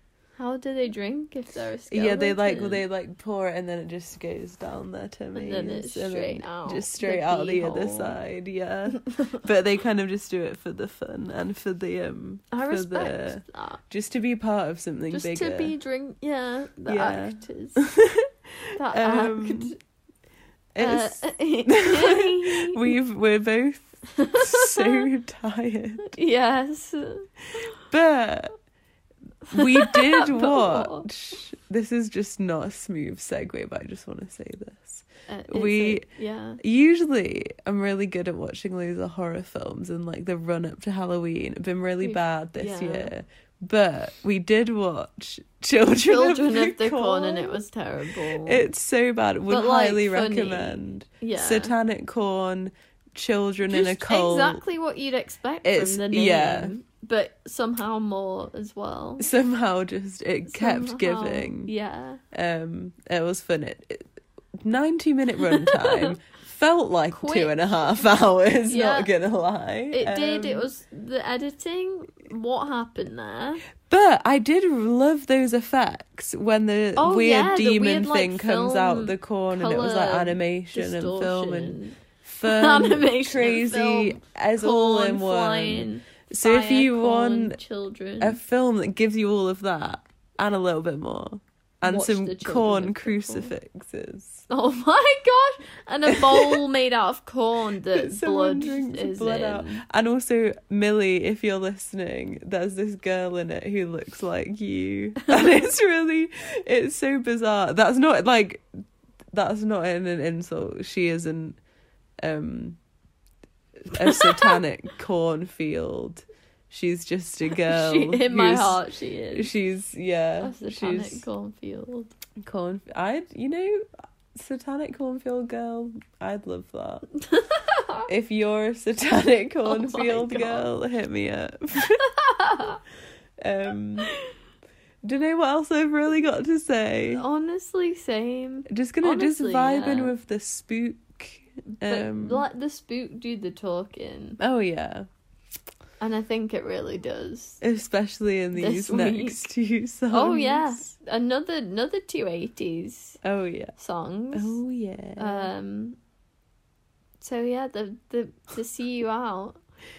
How do they drink if they're a Yeah, they like skeleton? they like pour it and then it just goes down their tummies then it's straight out just the straight out the other side. Yeah, but they kind of just do it for the fun and for the um I for respect the that. just to be part of something bigger. Just bigger. to be drink, yeah, the Yeah. actors, that Um, act. Uh, we've we're both so tired, yes, but we did watch. This is just not a smooth segue, but I just want to say this. Uh, We- a- yeah. Usually, I'm really good at watching loads of horror films and like the run up to Halloween. I've been really We- bad this yeah. year, but we did watch Children, Children of of the Corn, and it was terrible. It's so bad. Would like, highly funny. recommend. yeah. Satanic Corn, Children in a Just Cult. exactly what you'd expect It's- from the name, yeah. but somehow more as well. Somehow, just it kept Somehow, giving. Yeah. Um, it was fun. It, it ninety minute runtime felt like Quick. two and a half hours. Yeah. Not gonna lie, It did. It Um, was the editing. What happened there? But I did love those effects when the Oh, weird yeah, the demon weird, like, thing comes out the corn, and it was like animation and film and Distortion. Fun, Animation crazy, film, as all in one. flying, So if you want children, a film that gives you all of that and a little bit more, and Watch some corn of the Corn. crucifixes. oh my gosh, and a bowl made out of corn that blood is blood in. out. And also, Millie, if you're listening, there's this girl in it who looks like you. And it's really, it's so bizarre. That's not like, that's not in an insult. She is an, um, a satanic cornfield. She's just a girl. She, in my heart, she is. She's, yeah. a satanic she's cornfield. corn. I'd, you know, satanic cornfield girl. I'd love that. if you're a satanic Oh cornfield God. girl, hit me up. um, do you know what else I've really got to say? Honestly, same. Just gonna just honestly, vibing yeah. with the spook. But Um, let the spook do the talking, oh yeah, and I think it really does. especially in these week. next two songs. Oh yeah, another another two eighties Oh yeah. songs. Oh yeah. Um. So yeah, the the to see you out,